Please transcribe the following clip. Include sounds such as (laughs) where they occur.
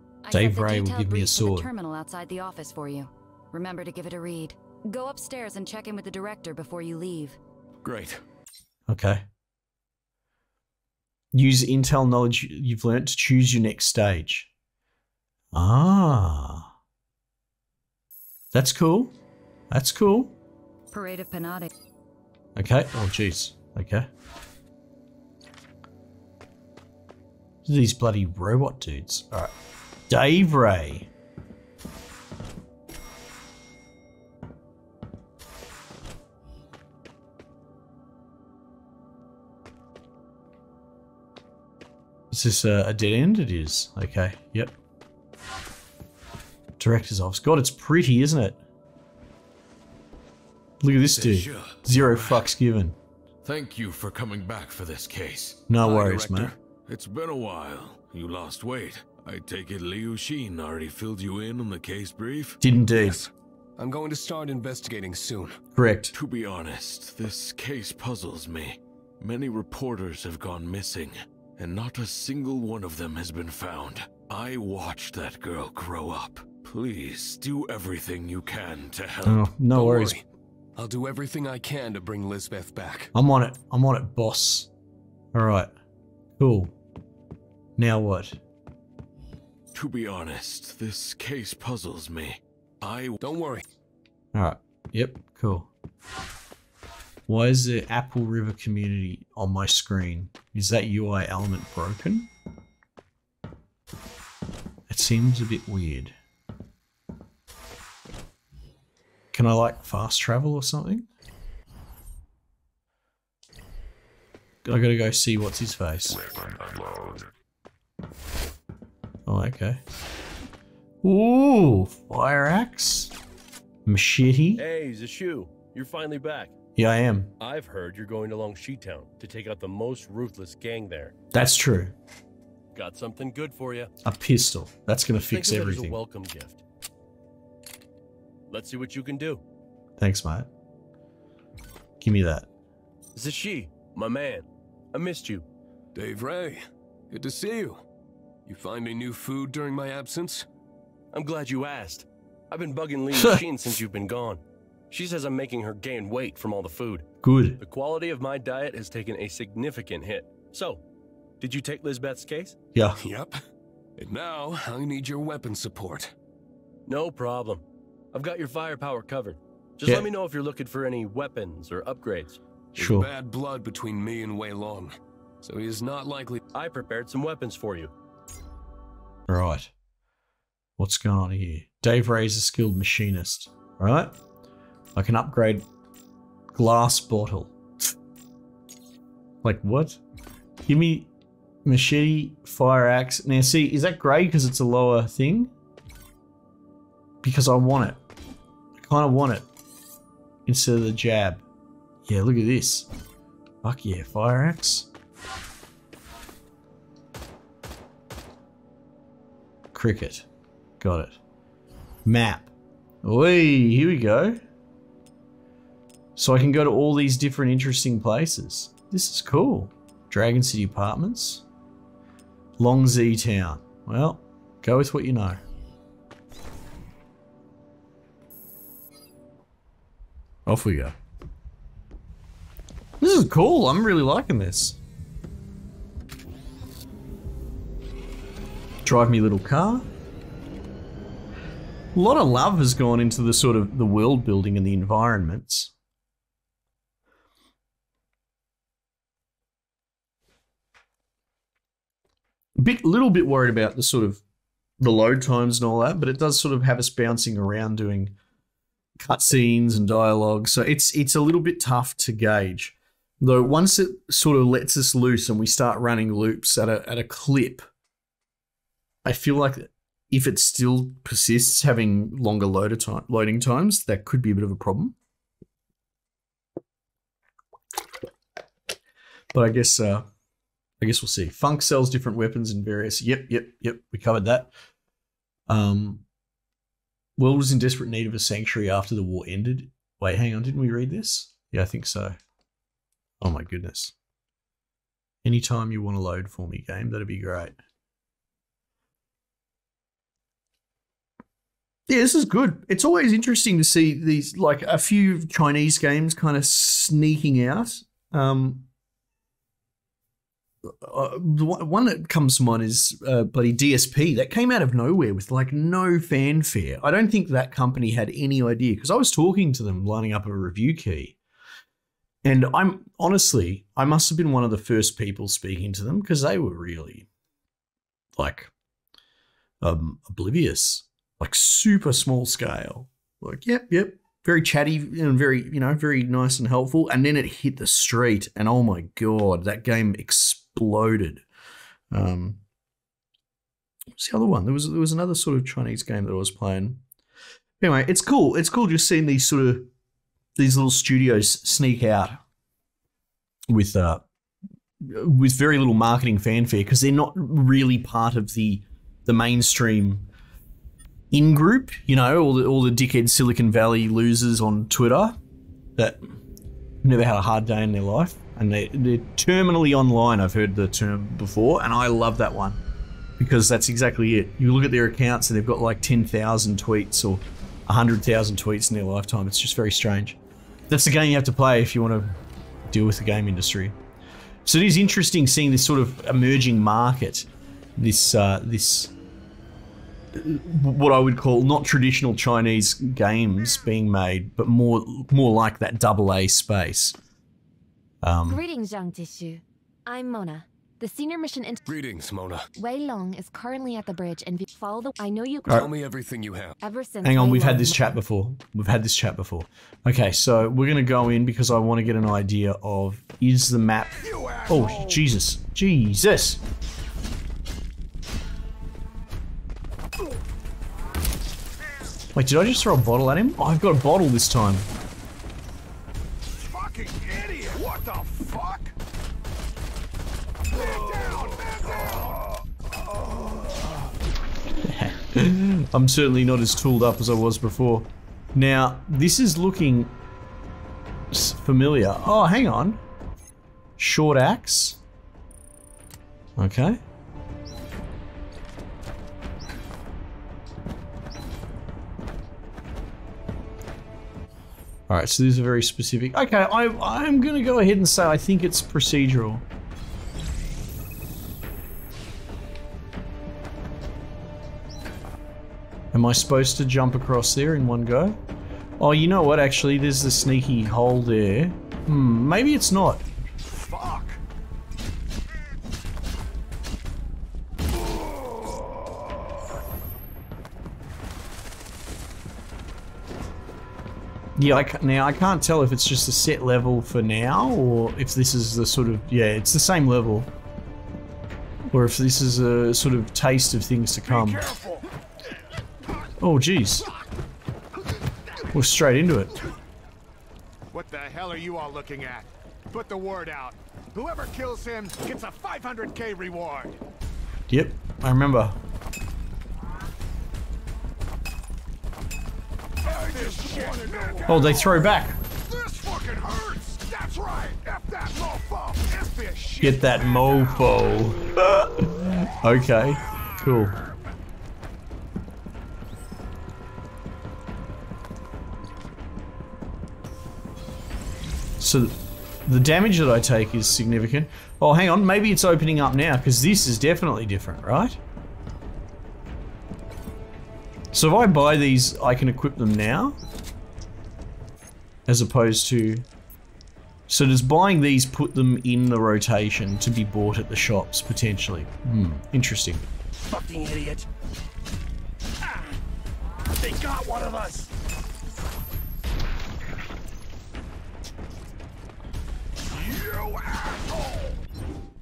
Dave set Ray will give me a brief for sword. The terminal outside the office for you. Remember to give it a read. Go upstairs and check in with the director before you leave. Great. Okay. Use intel knowledge you've learnt to choose your next stage. Ah. That's cool. That's cool. Parade of Panade. Okay. Oh, jeez. Okay. These bloody robot dudes. Alright. Dave Ray. This a, a dead end? It is. Okay. Yep. Director's office. God, it's pretty, isn't it? Look at this dude. Zero fucks given. Thank you for coming back for this case. No Hi, worries, Director. mate. It's been a while. You lost weight. I take it Liu Xin already filled you in on the case brief? Did indeed. Yes. I'm going to start investigating soon. Correct. To be honest, this case puzzles me. Many reporters have gone missing, and not a single one of them has been found. I watched that girl grow up. Please do everything you can to help. Oh, no Don't worries. worry. I'll do everything I can to bring Lisbeth back. I'm on it. I'm on it, boss. Alright. Cool. Now what? To be honest, this case puzzles me. I Don't worry. Alright. Yep, cool. Why is the Apple River community on my screen? Is that UI element broken? It seems a bit weird. Can I like fast travel or something? I gotta go see what's his face. Oh, okay. Ooh, fire axe, machete. Hey, Zashu, you're finally back. Yeah, I am. I've heard you're going to Longxi Town to take out the most ruthless gang there. That's true. Got something good for you. A pistol. That's gonna fix Think of everything. a welcome gift. Let's see what you can do. Thanks, mate. Give me that. Zashi, my man, I missed you. Dave Ray, good to see you. You find me new food during my absence? I'm glad you asked. I've been bugging Lee (laughs) Sheen since you've been gone. She says I'm making her gain weight from all the food. Good. The quality of my diet has taken a significant hit. So, did you take Lisbeth's case? Yeah. Yep. And now I need your weapon support. No problem. I've got your firepower covered. Just Yeah. let me know if you're looking for any weapons or upgrades. There's Sure. bad blood between me and Wei Long, so he is not likely. I prepared some weapons for you. Right. What's going on here? Dave Ray's a skilled machinist. Right? I can upgrade glass bottle. like what? Give me machete, fire axe. Now see, is that grey because it's a lower thing? Because I want it. I kind of want it. Instead of the jab. Yeah, look at this. Fuck yeah, fire axe. Cricket. Got it. Map. Oi, here we go. So I can go to all these different interesting places. This is cool. Dragon City Apartments. Longxi Town. Well, go with what you know. Off we go. This is cool. I'm really liking this. Drive me little car. A lot of love has gone into the sort of the world building and the environments. Bit, little bit worried about the sort of the load times and all that, but it does sort of have us bouncing around doing cutscenes and dialogue, so it's it's a little bit tough to gauge. Though once it sort of lets us loose and we start running loops at a at a clip, I feel like if it still persists having longer loader time, loading times, that could be a bit of a problem. But I guess uh, I guess we'll see. Funk sells different weapons and various. Yep, yep, yep. We covered that. Um, world was in desperate need of a sanctuary after the war ended. Wait, hang on. Didn't we read this? Yeah, I think so. Oh my goodness. Anytime you want to load for me, game, that'd be great. Yeah, this is good. It's always interesting to see these, like a few Chinese games kind of sneaking out. Um, uh, one that comes to mind is uh, bloody DSP. That came out of nowhere with like no fanfare. I don't think that company had any idea because I was talking to them, lining up a review key. And I'm honestly, I must have been one of the first people speaking to them because they were really like um, oblivious, like super small scale. Like, yep, yep, very chatty and very, you know, very nice and helpful. And then it hit the street, and oh my god, that game exploded. Um, what's the other one? There was there was another sort of Chinese game that I was playing. Anyway, it's cool. It's cool just seeing these sort of these little studios sneak out with uh with very little marketing fanfare because they're not really part of the the mainstream in group. You know, all the all the dickhead Silicon Valley losers on Twitter that never had a hard day in their life, and they they're terminally online. I've heard the term before, and I love that one because that's exactly it. You look at their accounts and they've got like ten thousand tweets or hundred thousand tweets in their lifetime. It's just very strange. That's the game you have to play if you want to deal with the game industry. So it is interesting seeing this sort of emerging market, this uh, this what I would call not traditional Chinese games being made, but more more like that double A space. Um, Greetings, Zhang Tishu. I'm Mona, the senior mission in Greetings, Mona. Wei Long is currently at the bridge and we follow the. I know you. Tell me everything you have. Ever since. Hang on, Wei we've had this chat before. We've had this chat before. Okay, so we're gonna go in because I want to get an idea of is the map. Oh Jesus, Jesus! Wait, did I just throw a bottle at him? Oh, I've got a bottle this time. I'm certainly not as tooled up as I was before. Now, this is looking familiar. Oh, hang on. Short axe. Okay. All right, so these are very specific. Okay, I, I'm going to go ahead and say I think it's procedural. Am I supposed to jump across there in one go? Oh, you know what? Actually, there's the sneaky hole there. Hmm, maybe it's not. Fuck. Yeah, I now I can't tell if it's just a set level for now or if this is the sort of yeah, it's the same level. Or if this is a sort of taste of things to come. Oh jeez. We're straight into it. What the hell are you all looking at? Put the word out. Whoever kills him gets a 500k reward. Yep, I remember. Oh, they throw back. This fucking hurts. That's right. F that mofo. F this shit. Get that mofo. (laughs) okay, cool. So the damage that I take is significant. Oh, hang on, maybe it's opening up now because this is definitely different, right? So if I buy these, I can equip them now? As opposed to... So does buying these put them in the rotation to be bought at the shops, potentially? Hmm, interesting. Fucking idiot. Ah, they got one of us.